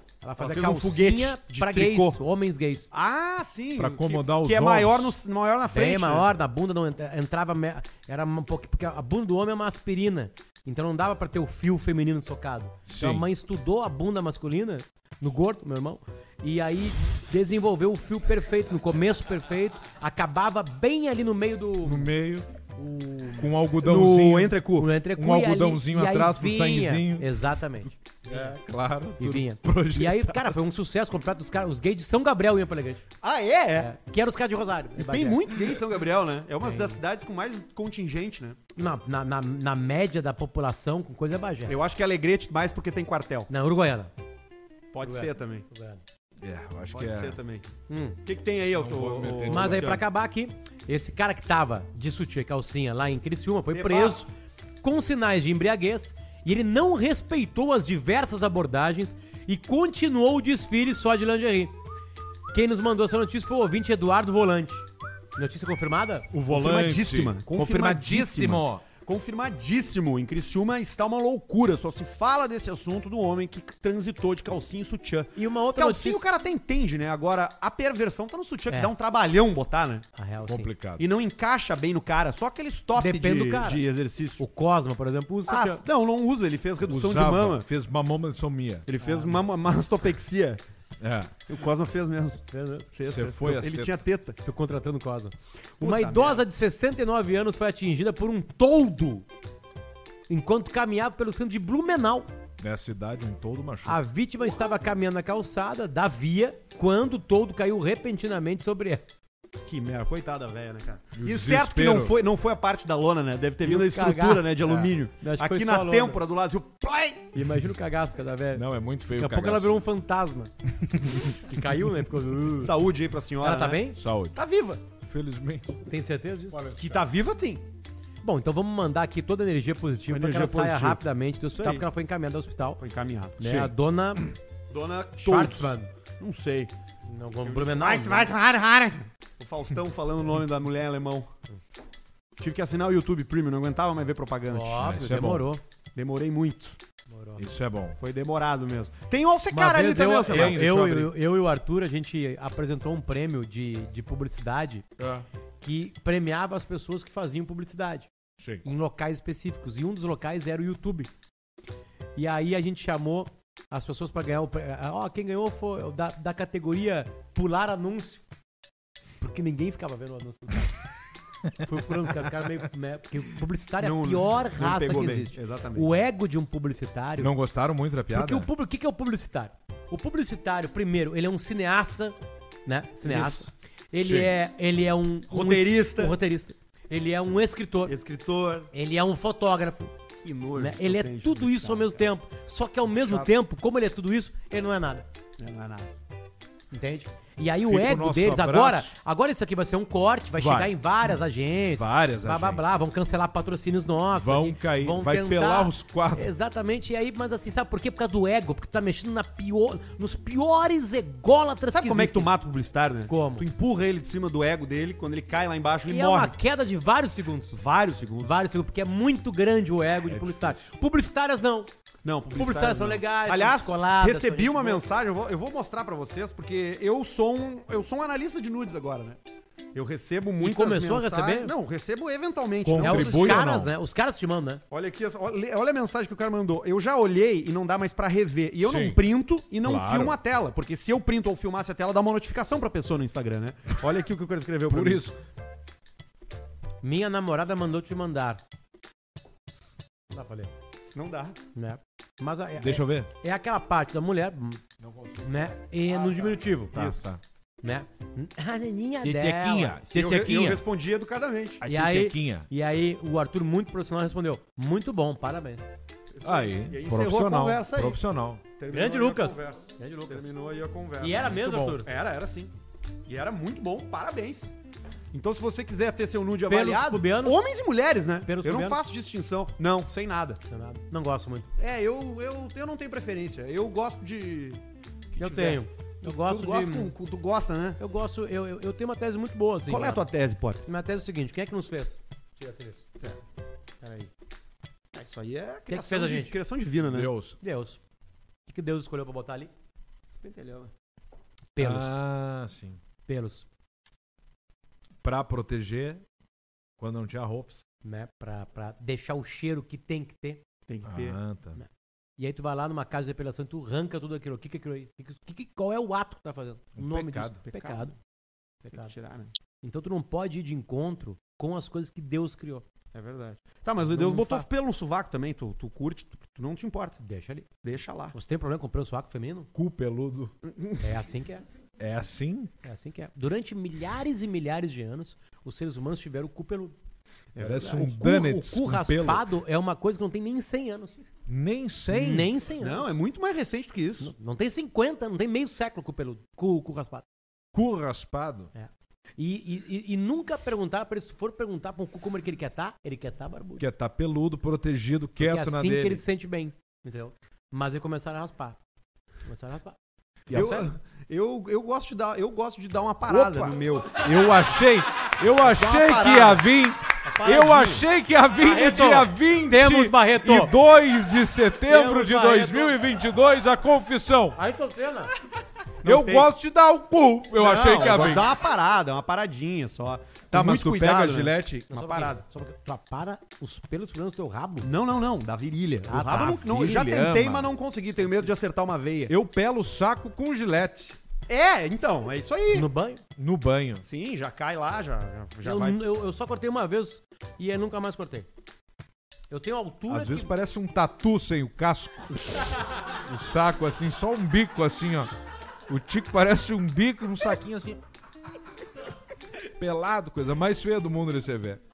Ela fazia fez um calcinha foguete de pra tricô. gays, homens gays. Ah, sim. Pra que- acomodar os Que é ovos. maior, no, maior na frente. Bem né? maior, na bunda não entra- entrava. me- Era um pouco. Porque a bunda do homem é uma aspirina. Então não dava pra ter o fio feminino socado. Então a Sim. mãe estudou a bunda masculina, no gordo, meu irmão. E aí desenvolveu o fio perfeito, no começo perfeito. Acabava bem ali no meio do. No meio, com um algodãozinho. No entrecu. do entrecu, um e ali- algodãozinho e aí atrás pro vinha. sanguezinho. Exatamente. Claro. E tudo vinha. projetado. E aí, cara, foi um sucesso completo. Os, caras, os gays de São Gabriel iam pra Alegrete. Ah, é? é. É, que eram os caras de Rosário. Tem muito gay em São Gabriel, né? É uma das cidades com mais contingente, né? Na, na, na, na média da população, com coisa é bagé. Eu acho que é Alegrete mais porque tem quartel. Na Uruguaiana. Pode ser também. É, eu acho Pode que é. ser também. Hum. O que, que tem aí, ô, ô, ô, Mas aí, pra Luciano? acabar aqui, esse cara que tava de sutiã e calcinha lá em Criciúma foi Eba. preso com sinais de embriaguez e ele não respeitou as diversas abordagens e continuou o desfile só de lingerie. Quem nos mandou essa notícia foi o ouvinte Eduardo Volante. Notícia confirmada? O Confirmadíssima. Confirmadíssimo. Confirmadíssimo. Confirmadíssimo. Em Criciúma está uma loucura. Só se fala desse assunto do homem que transitou de calcinha e sutiã. E uma outra Calcinha o notícia... cara até entende, né? Agora, a perversão tá no sutiã, É. que dá um trabalhão botar, né? A real, sim. Complicado. E não encaixa bem no cara. Só aquele stop Depende de, do cara. de exercício. O Cosma, por exemplo, usa Ah, sutiã. não, não usa. Ele fez redução Usava, Ah, de mama. Fez mamomensomia. Ele fez mama, mastopexia. É. O Cosma fez mesmo. Fez, Você fez. foi às Ele tetas. tinha teta. Tô contratando o Cosma. Uma idosa de 69 anos foi atingida por um toldo enquanto caminhava pelo centro de Blumenau. Nessa cidade, um todo machuca. A vítima estava caminhando na calçada da via quando o toldo caiu repentinamente sobre ela. Que merda, coitada velha, né, cara? E o E, certo que desespero. não foi, não foi a parte da lona, né? Deve ter vindo o a estrutura, cagaço, né, de é. alumínio. Acho que Aqui foi só a na lona. têmpora do Brasil. Play! E Imagina o cagasca da velha. Não, é muito feio tá Daqui a o pouco ela cagaço. virou um fantasma. que caiu, né? Ficou. "Uh". Saúde aí pra senhora. Ela tá né? bem? Saúde. Tá viva. Felizmente. Tem certeza disso? Que tá viva, tem. Bom, então vamos mandar aqui toda a energia positiva para que ela Energia saia positiva. rapidamente do Tá. hospital, aí. porque ela foi encaminhada ao hospital. Foi encaminhado. Né? A dona Dona Schultz. Schwartzman. Não sei. Não, vamos Blumenau. O Faustão falando o nome da mulher em alemão. Tive que assinar o YouTube Premium, não aguentava mais ver propaganda. Óbvio, Isso é bom. demorou. Demorei muito. Isso é bom. Foi demorado mesmo. Tem o Alcecar Uma ali vez eu, também, eu, Alcecar. Alcemar. eu, Deixa eu eu- eu e o Arthur, a gente apresentou um prêmio de, de publicidade É. que premiava as pessoas que faziam publicidade. Sim. em locais específicos. E um dos locais era o YouTube. E aí a gente chamou as pessoas pra ganhar o prêmio. Ó, quem ganhou foi o da, da categoria pular anúncio. Porque ninguém ficava vendo o anúncio do cara. Foi furando os caras ficaram meio. né, Porque o publicitário é a Não- pior não raça que pegou bem, existe. exatamente. O ego de um publicitário. Não gostaram muito da piada? porque o público. O que que é o publicitário? O publicitário, primeiro, ele é um cineasta né? Cineasta. Isso. Ele Sim. é, ele é um um- Roteirista. um roteirista. Ele é um escritor. Escritor. Ele é um fotógrafo. Que nojo. né? que Ele eu é tenho de tudo publicidade, isso ao mesmo cara. tempo. Só que ao mesmo tempo, como ele é tudo isso, ele não é nada. Não é nada. Entende? E aí o Fica o ego nosso deles abraço. agora, agora isso aqui vai ser um corte, vai, Vai. chegar em várias agências. Várias blá, Blá, agências. blá, vão cancelar patrocínios nossos. Vão aqui, cair, vai pelar os quadros. Exatamente. E aí, mas assim, sabe por quê? Por causa do ego, porque tu tá mexendo na pior, nos piores ególatras Sabe como é que tu existem. mata o publicitário, né? Como? Tu empurra ele de cima do ego dele, quando ele cai lá embaixo, ele E é morre. uma queda de vários segundos. Vários segundos. Vários segundos, porque é muito grande o É ego de publicitário. Publicitárias não. Não, Publicitários são não. legais, são Aliás, descoladas, são recebi gente uma boa. mensagem, eu vou, eu vou mostrar pra vocês, porque eu sou um, eu sou um analista de nudes agora, né? Eu recebo muitas começou a mensagens- receber? Não, recebo eventualmente. Com- não É os Contribui ou caras, não? né? Os caras te mandam, né? Olha aqui, essa- olha olha a mensagem que o cara mandou. Eu já olhei e não dá mais pra rever. E eu Sim. não printo e não Claro. filmo a tela. Porque se eu printo ou filmasse a tela, dá uma notificação pra pessoa no Instagram, né? Olha aqui o que o cara escreveu pra Por mim. isso. Minha namorada mandou te mandar. Não dá pra ler, Não dá. né? Mas é, Deixa eu ver. é, é aquela parte da mulher, né? E no diminutivo, Tá, Ah, Isso. tá. né? A neninha Cecequinha. dela. Eu, re- eu Cecequinha. respondi educadamente. A E aí, Cecequinha. e aí o Arthur, muito profissional, respondeu. Muito bom, parabéns. Aí, E aí encerrou a profissional. conversa aí. Profissional. Terminou Grande aí a Lucas. conversa. Grande Lucas. Terminou aí a conversa. E era mesmo, bom. Arthur? Era, era sim. E era muito bom, parabéns. Então, se você quiser ter seu nude Pelos avaliado, pubianos? homens e mulheres, né? Pelos eu não pubianos? faço distinção. Não, sem nada. Não gosto muito. É, eu, eu, eu não tenho preferência. Eu gosto de. que Eu tiver. tenho. Eu gosto tu, gosta de... com- com- tu gosta, né? Eu gosto... Eu, eu, eu tenho uma tese muito boa, assim. Qual é a cara. tua tese, Potter? Minha tese é o seguinte. Quem é que nos fez? Isso aí é criação de, de- criação divina, né? Deus. Deus. O que que Deus escolheu pra botar ali? Pentelhão, né? Pelos. Ah, sim. Pelos. Pra proteger quando não tinha roupas. Né? Pra, pra deixar o cheiro que tem que ter. Tem que ter. Ah, tá. E aí tu vai lá numa casa de depilação e tu arranca tudo aquilo. O que que é aquilo aí? Que que- que- qual é o ato que tu tá fazendo? Um o nome pecado. disso? Pecado. Pecado. Tem que Pecado. tirar, né? Então tu não pode ir de encontro com as coisas que Deus criou. É verdade. Tá, mas o Não Deus botou faz. pelo no sovaco também. Tu, tu curte, tu, tu não te importa. Deixa ali. Deixa lá. Você tem problema com o sovaco feminino? Cu peludo. É assim que é. É assim? É assim que é. Durante milhares e milhares de anos, os seres humanos tiveram o cu peludo. É Parece O um cu, o Dunnets. cu um pelo. raspado é uma coisa que não tem nem 100 anos. Nem sem. Nem 100 anos. Não, é muito mais recente do que isso. Não, não tem 50, não tem meio século cu peludo, cu, cu raspado. Cu raspado. E, e- e- e nunca perguntar pra ele, se for perguntar pra um cu como é que ele quer estar, ele quer estar barbudo. Que é tá peludo, protegido, Porque quieto é na assim dele. que ele se sente bem, entendeu? Mas eles começaram a raspar. Começaram a raspar. E Eu, a- eu, eu, gosto de dar, eu gosto de dar uma parada Opa! no meu. Eu achei, eu achei parada. que ia vir. Eu paradinha. achei que ia vir no Barreto, dia 20 temos Barreto. e 2 de setembro Temos de Barreto. 2022 a confissão. Aí Senna. eu tem. gosto de dar o cu. Eu achei que ia eu vir. Dá uma parada, uma paradinha só. Tá, Com mas muito tu cuidado, pega a né? gilete. Uma Só um parada. pouquinho, Só porque tu apara os pelos do teu rabo. Não, não, não. Da virilha. Ah, o rabo tá, eu não, não- eu já virilha, tentei, mano. mas não consegui. Tenho medo de acertar uma veia. Eu pelo o saco com gilete É, então, é isso aí. No banho? no banho. Sim, já cai lá, já, já, já eu, vai. eu- eu só cortei uma vez e eu nunca mais cortei. Eu tenho altura Às que- vezes parece um tatu sem o casco. o saco assim, só um bico assim, ó. O tico parece um bico, um saquinho assim. Pelado, coisa mais feia do mundo de você ver.